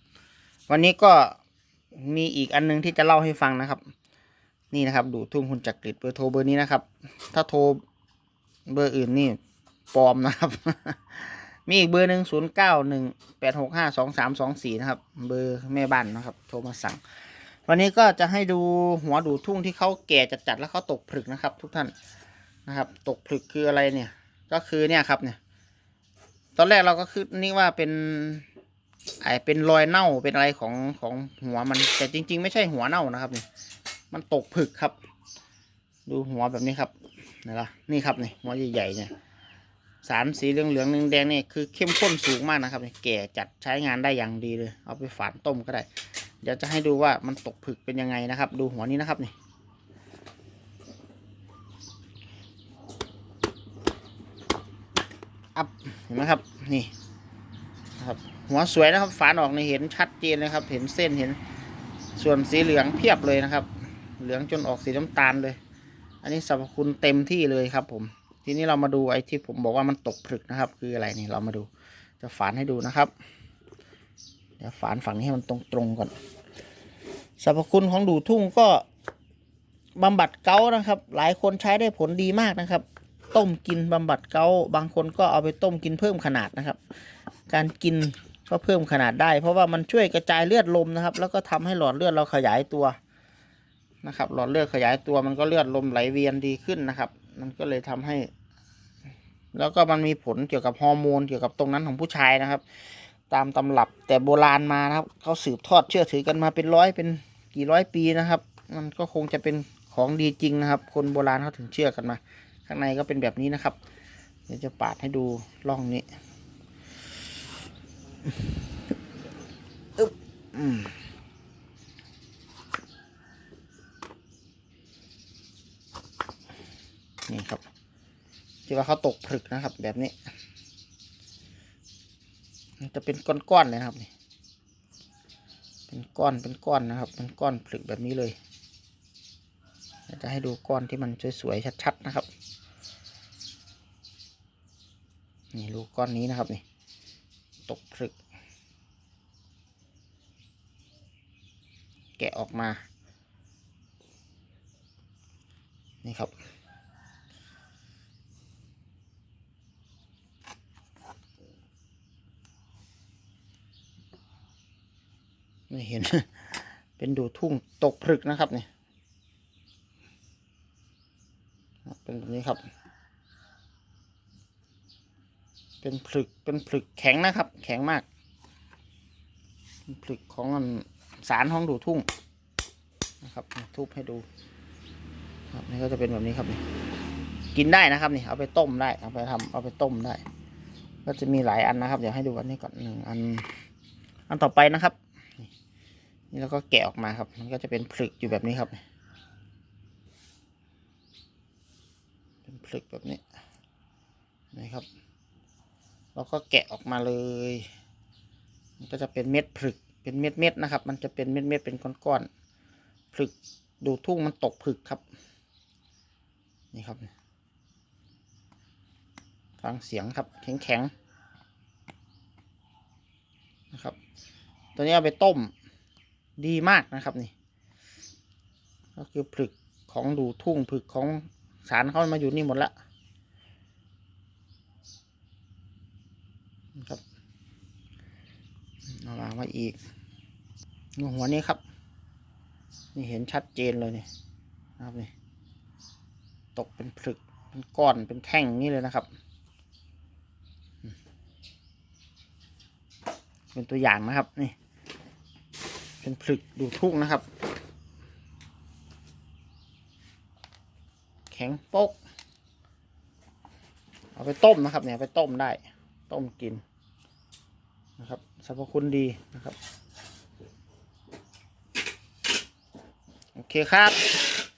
วันนี้ก็มีอีกอันนึงที่จะเล่าให้ฟังนะครับ นี่นะครับ ดูทุ่งคุณจักริดเบอร์โทรเบอร์นี้นะครับ ถ้าโทรเบอร์อื่นนี่ปลอมนะครับ มีอีกเบอร์หนึ่งศูนย์เก้าหนึ่งแปดหกห้าสองสามสองสี่นะครับ เบอร์แม่บ้านนะครับ โทรมาสั่ง วันนี้ก็จะให้ดูหัวดูทุ่งที่เขาแก่จัดๆแล้วเขาตกผลึกนะครับ ทุกท่าน นะครับ ตกผลึกคืออะไรเนี่ย ก็คือเนี่ยครับเนี่ย ตอนแรกเราก็คือนี่ว่าเป็นไอเป็นรอยเน่าเป็นอะไรของของหัวมัน แต่จริง ๆ ไม่ใช่หัวเน่านะครับนี่มันตกผึกครับ ดูหัวแบบนี้ครับนี่ละนี่ครับนี่หัวใหญ่ๆเนี่ยสารสีเหลืองเหลืองๆแดงๆนี่คือเข้มข้นสูงมากนะครับนี่แก่จัดใช้งานได้อย่างดีเลย เอาไปฝานต้มก็ได้ เดี๋ยวจะให้ดูว่ามันตกผึกเป็นยังไงนะครับ ดูหัวนี้นะครับนี่ อัพเห็นไหมครับ นี่นะครับหัวสวยนะครับ ฝานออกในเห็นชัดเจนเลยครับ เห็นเส้นเห็น ส่วนสีเหลืองเพียบเลยนะครับ เหลืองจนออกสีน้ำตาลเลย อันนี้สรรพคุณเต็มที่เลยครับ ผม ทีนี้เรามาดูไอ้ที่ผมบอกว่ามันตกผลึกนะครับ คืออะไรนี่เรามาดู จะฝานให้ดูนะครับ เดี๋ยวฝานฝั่งนี้ให้มันตรงๆก่อนสรรพคุณของดูทุ่งก็บำบัดเกานะครับ หลายคนใช้ได้ผลดีมากนะครับ ต้มกินบำบัดเกาบางคนก็เอาไปต้มกินเพิ่มขนาดนะครับ การกินก็เพิ่มขนาดได้ เพราะว่ามันช่วยกระจายเลือดลมนะครับ แล้วก็ทำให้หลอดเลือดเราขยายตัวนะครับ หลอดเลือดขยายตัวมันก็เลือดลมไหลเวียนดีขึ้นนะครับ มันก็เลยทำให้ แล้วก็มันมีผลเกี่ยวกับฮอร์โมนเกี่ยวกับตรงนั้นของผู้ชายนะครับ ตามตำรับแต่โบราณมานะครับเขาสืบทอดเชื่อถือกันมาเป็นร้อยเป็นกี่ร้อยปีนะครับ มันก็คงจะเป็นของดีจริงนะครับ คนโบราณเขาถึงเชื่อกันมา ข้างในก็เป็นแบบนี้นะครับ เดี๋ยวจะปาดให้ดูร่องนี้อึ๊บอืมนี่ครับที่ว่าเขาตกผลึกนะครับ แบบนี้ มันจะเป็นก้อนๆเลยนะครับนี่เป็นก้อนเป็นก้อนนะครับ เป็นก้อนผลึกแบบนี้เลยจะให้ดูก้อนที่มันสวยๆชัดๆนะครับ นี่ลูกก้อนนี้นะครับนี่ตกผลึก แกะออกมา นี่ครับ ไม่เห็น เป็นดูทุ่งตกผลึกนะครับนี่เป็นแบบนี้ครับ เป็นผลึกเป็นผลึกแข็งนะครับ แข็งมากผลึกของอันสารห้องดูทุ่งนะครับทุบให้ดูครับนี่ก็จะเป็นแบบนี้ครับนี่กินได้นะครับนี่เอาไปต้มได้เอาไปทำเอาไปต้มได้ ก็จะมีหลายอันนะครับ เดี๋ยวให้ดูอันนี้ก่อนหนึ่งอัน อันต่อไปนะครับ นี่นี่แล้วก็แกะออกมาครับ มันก็จะเป็นผลึกอยู่แบบนี้ครับ เป็นผลึกแบบนี้นะครับ แล้วก็แกะออกมาเลย มันก็จะเป็นเม็ดผลึก เป็นเม็ดเม็ดๆนะครับ มันจะเป็นเม็ดเม็ดๆเป็นก้อนๆ ผลึก ดูทุ่งมันตกผลึกครับ นี่ครับ ฟังเสียงครับ แข็งแข็งๆนะครับ ตัวนี้เอาไปต้ม ดีมากนะครับนี่ ก็คือผลึกของดูทุ่งผลึกของสารเขามาอยู่นี่หมดละนะ ครับเอาวางไว้อีกดูหัวนี้ครับ นี่เห็นชัดเจนเลยนี่นะครับนี่ตกเป็นผลึกเป็นก้อนเป็นแท่งนี้เลยนะครับ เป็นตัวอย่างนะครับนี่ เป็นผลึกดูทุ่งนะครับ แข็งปกเอาไปต้มนะครับเนี่ยไปต้มได้ ต้มกินนะครับสรรพคุณดีนะครับ โอเคครับ